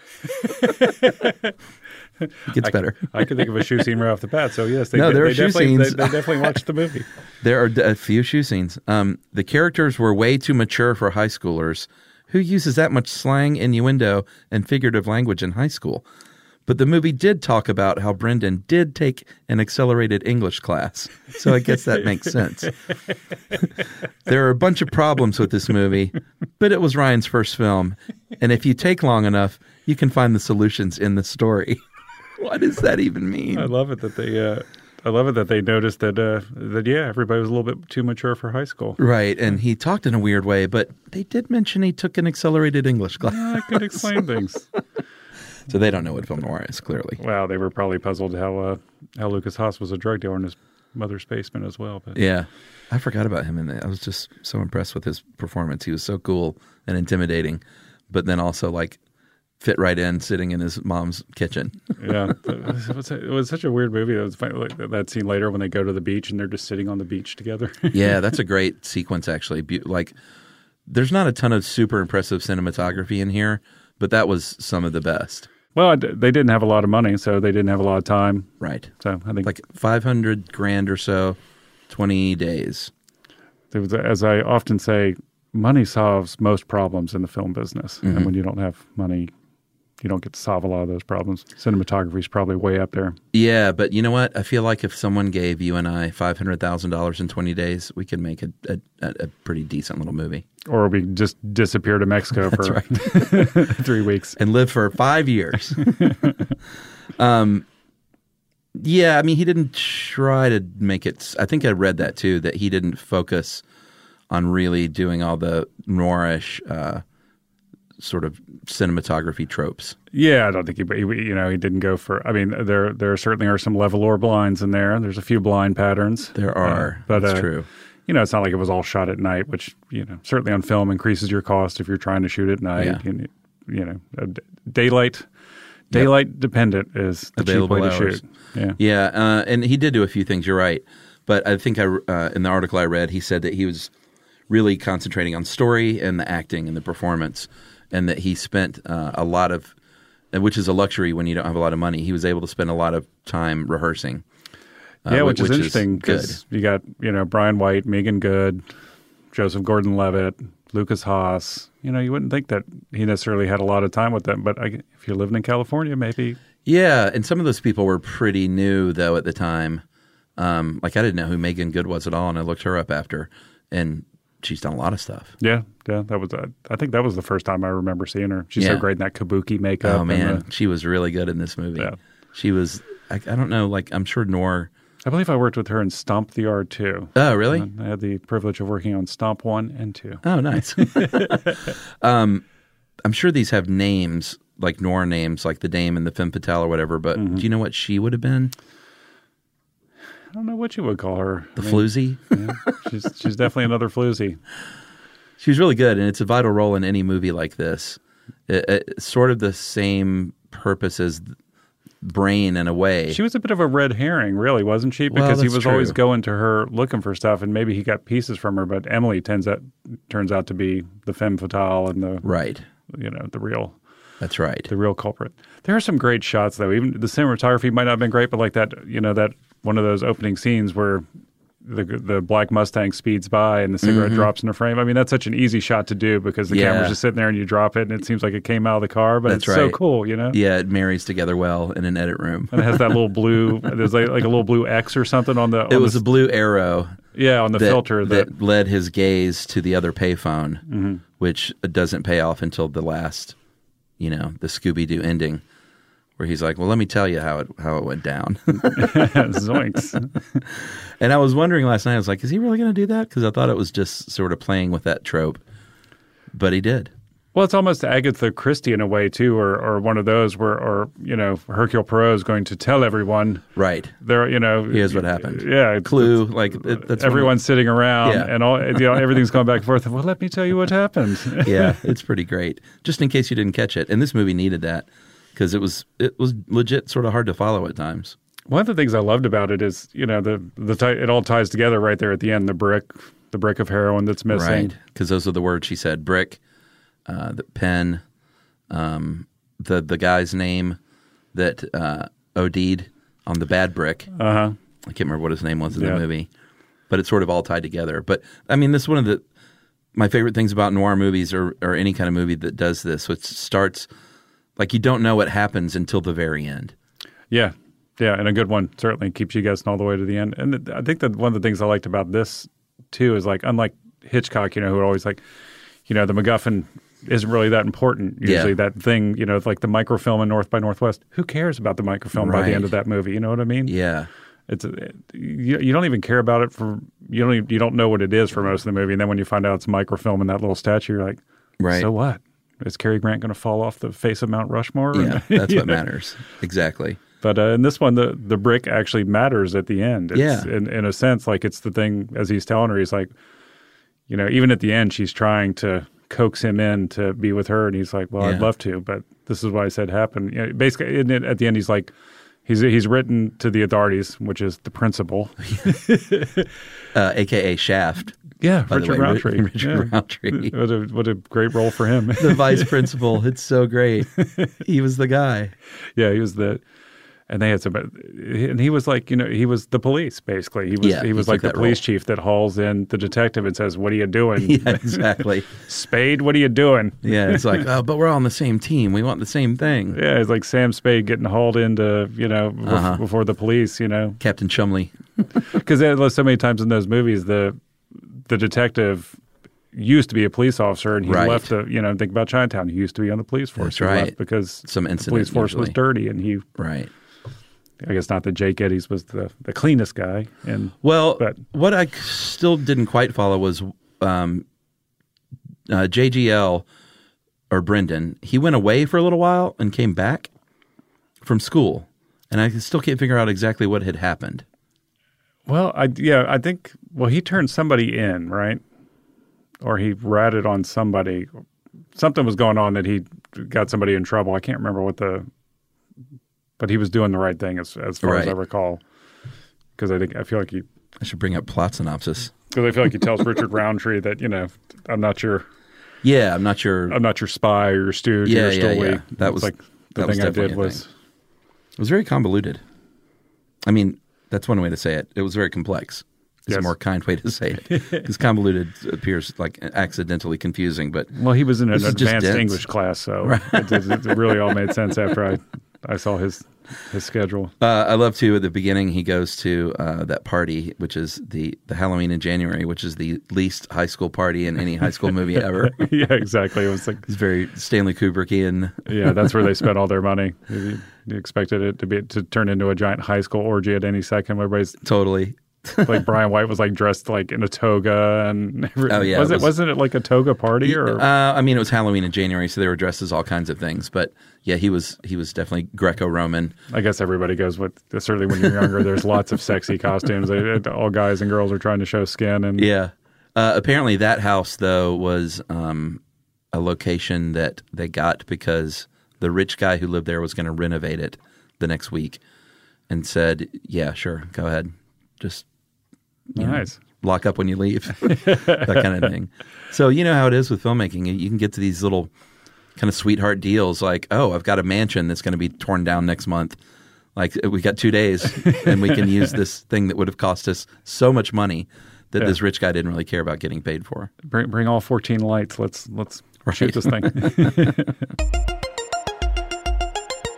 it gets I- better. I can think of a shoe scene right off the bat. So yes, they, No, did- there they are shoe definitely, scenes. They, they definitely watched the movie. There are d- a few shoe scenes. Um, the characters were way too mature for high schoolers. Who uses that much slang, innuendo, and figurative language in high school? But the movie did talk about how Brendan did take an accelerated English class. So I guess that makes sense. there are a bunch of problems with this movie, but it was Ryan's first film. And if you take long enough, you can find the solutions in the story. what does that even mean? I love it that they. Uh, I love it that they noticed that uh, that yeah, everybody was a little bit too mature for high school. Right, and he talked in a weird way, but they did mention he took an accelerated English class. I could explain things. so they don't know what film noir is, clearly. Wow, they were probably puzzled how uh, how Lucas Haas was a drug dealer in his mother's basement as well. But Yeah, I forgot about him, and I was just so impressed with his performance. He was so cool and intimidating, but then also like fit right in, sitting in his mom's kitchen. yeah, it was, it was such a weird movie. It was funny, like that scene later when they go to the beach and they're just sitting on the beach together. yeah, that's a great sequence actually. Be- like, there's not a ton of super impressive cinematography in here, but that was some of the best. Well, I d- they didn't have a lot of money, so they didn't have a lot of time. Right. So I think like five hundred grand or so, twenty days. There was, as I often say, money solves most problems in the film business, Mhm. and when you don't have money, you don't get to solve a lot of those problems. Cinematography is probably way up there. Yeah, but you know what? I feel like if someone gave you and I five hundred thousand dollars in twenty days, we could make a, a a a pretty decent little movie Or we just disappear to Mexico That's for three weeks and live for five years. um, yeah, I mean, he didn't try to make it. s- I think I read that too that he didn't focus on really doing all the noirish uh, sort of cinematography tropes. Yeah, I don't think he, he, you know, he didn't go for. I mean, there there certainly are some leveler blinds in there. There's a few blind patterns. Uh, There are. That's true. You know, it's not like it was all shot at night, which you know certainly on film increases your cost if you're trying to shoot at night. Yeah. And, you know, uh, d- daylight, daylight dependent is the cheap way to hours. shoot. Yeah. yeah, uh, and he did do a few things. You're right, but I think I uh, in the article I read, he said that he was really concentrating on story and the acting and the performance, and that he spent uh, a lot of, and which is a luxury when you don't have a lot of money. He was able to spend a lot of time rehearsing. uh, yeah, whi- which, is interesting good. because you got you know Brian White, Megan Good, Joseph Gordon-Levitt, Lucas Haas. You know, you wouldn't think that he necessarily had a lot of time with them, but I, if you're living in California, maybe Yeah, and some of those people were pretty new though at the time. Um, like I didn't know who Megan Good was at all, and I looked her up after, and she's done a lot of stuff. yeah, yeah, that was. Uh, I think that was the first time I remember seeing her. She's Yeah. so great in that kabuki makeup. Oh and man, the- she was really good in this movie. She was. I, I don't know. Like I'm sure Nor. I believe I worked with her in Stomp the Yard too. Oh, really? And I had the privilege of working on Stomp one and two. Oh, nice. um, I'm sure these have names like Nor names, like the Dame and the Femme Fatale or whatever. But Mm-hmm. do you know what she would have been? I don't know what you would call her. The I mean, floozy. yeah, she's she's definitely another floozy. She was really good, and it's a vital role in any movie like this. It, it's sort of the same purpose as th- Brain in a way. She was a bit of a red herring, really, wasn't she? Well, Because he that's was always true. going to her looking for stuff, and maybe he got pieces from her. But Emily turns out turns out to be the femme fatale and the right, you know, the real. That's right, the real culprit. There are some great shots though. Even the cinematography might not have been great, but like that, you know, that one of those opening scenes where. The, the black Mustang speeds by and the cigarette Mhm. drops in the frame. I mean, that's such an easy shot to do because the Yeah. camera's just sitting there and you drop it and it seems like it came out of the car, but That's it's so right. cool, you know? Yeah, it marries together well in an edit room. and it has that little blue. There's like, like a little blue X or something on the. On It was the, a blue arrow. Yeah, on the filter that, that- led his gaze to the other payphone, Mhm. which doesn't pay off until the last, you know, the Scooby Doo ending, where he's like, "Well, let me tell you how it how it went down." Zoinks. and I was wondering last night. I was like, "Is he really going to do that?" Because I thought it was just sort of playing with that trope, but he did. Well, it's almost Agatha Christie in a way too, or or one of those where, or you know, Hercule Poirot is going to tell everyone, right? There, you know, here's what happened. Yeah, clue. like it, that's everyone's sitting around, Yeah. and all you know, everything's going back and forth. Well, let me tell you what happened. yeah, it's pretty great. Just in case you didn't catch it, and this movie needed that because it was it was legit sort of hard to follow at times. One of the things I loved about it is, you know, the the ti- it all ties together right there at the end. The brick, the brick of heroin that's missing. Right, because those are the words she said: brick, uh, the pen, um, the the guy's name that uh, OD'd on the bad brick. Uh-huh. I can't remember what his name was in Yeah. the movie, but it's sort of all tied together. But I mean, this is one of the my favorite things about noir movies or or any kind of movie that does this, which starts like you don't know what happens until the very end. Yeah, yeah, and a good one certainly keeps you guessing all the way to the end. And th- I think that one of the things I liked about this too is like, unlike Hitchcock, you know, who would always like, you know, the MacGuffin isn't really that important. Yeah. Usually, that thing, you know, it's like the microfilm in North by Northwest. Who cares about the microfilm by Right. the end of that movie? You know what I mean? Yeah. It's it, you, you don't even care about it for you don't even, you don't know what it is for most of the movie, and then when you find out it's microfilm in that little statue, you're like, Right. So what? Is Cary Grant going to fall off the face of Mount Rushmore? Yeah, that's You what know? matters exactly. But uh, in this one, the, the brick actually matters at the end. It's, Yeah. In, in a sense, like it's the thing, as he's telling her, he's like, you know, even at the end, she's trying to coax him in to be with her. And he's like, well, Yeah. I'd love to, but this is what I said happened. You know, basically, in it, at the end, he's like, he's, he's written to the authorities, which is the principal. uh, aka Shaft. Yeah, by the way. Richard Ri- Roundtree. Richard Yeah. Roundtree. What a, what a great role for him. the vice principal. It's so great. He was the guy. Yeah, he was the, and they had some, and he was like, you know, he was the police basically. He was Yeah, he was he like took the that police role. chief that hauls in the detective and says, "What are you doing?" Yeah, exactly. Spade, what are you doing? Yeah, it's like, oh, but we're all on the same team. We want the same thing. yeah, it's like Sam Spade getting hauled into you know bef- Uh-huh. before the police, you know, Captain Chumley. because so many times in those movies the the detective used to be a police officer and he Right. left the you know think about Chinatown he used to be on the police force That's He left right. because Some the incident police force was usually. dirty and he Right. I guess not that Jake Eddies was the, the cleanest guy and Well, what I c- still didn't quite follow was um, uh, JGL or Brendan. He went away for a little while and came back from school, and I still can't figure out exactly what had happened. Well, I yeah, I think well he turned somebody in, right? Or he ratted on somebody. Something was going on that he got somebody in trouble. I can't remember what the but he was doing the right thing as as far as I Right. recall. Cuz I think I feel like he I should bring up plot synopsis. cuz I feel like he tells Richard Roundtree that, you know, I'm not your Yeah, I'm not your I'm not your spy or your stooge, Yeah, you're yeah, still yeah. weak. That It's was- like the that was thing I definitely did a was It was very convoluted. I mean, that's one way to say it. It was very complex. It's a Yes. more kind way to say it because convoluted appears like accidentally confusing. But Well, he was in an this is just advanced dense. English class, so Right. it, it- it really all made sense after I, I saw his his schedule. Uh, I love too. At the beginning, he goes to uh, that party, which is the the Halloween in January, which is the least high school party in any high school movie ever. yeah, exactly. It was like It's very Stanley Kubrickian. yeah, that's where they spent all their money. You you expected it to be to turn into a giant high school orgy at any second. Everybody's totally. like Brian White was like dressed like in a toga and everything. Oh, yeah, was it it, was- was, not it like a toga party or Uh, I mean, it was Halloween in January, so they were dressed as all kinds of things. But yeah, he was he was definitely Greco-Roman. I guess everybody goes with certainly when you're younger. there's lots of sexy costumes. They- they- all guys and girls are trying to show skin and Yeah. Uh, apparently, that house though was um, a location that they got because the rich guy who lived there was going to renovate it the next week, and said, "Yeah, sure, go ahead, just you know, Nice. lock up when you leave, that kind of thing." So you know how it is with filmmaking; You- you can get to these little kind of sweetheart deals, like, "Oh, I've got a mansion that's going to be torn down next month." Like uh, we got two days, and we can use this thing that would have cost us so much money that Yeah. this rich guy didn't really care about getting paid for. bring bring all 14 lights. Let's let's shoot Right. this thing.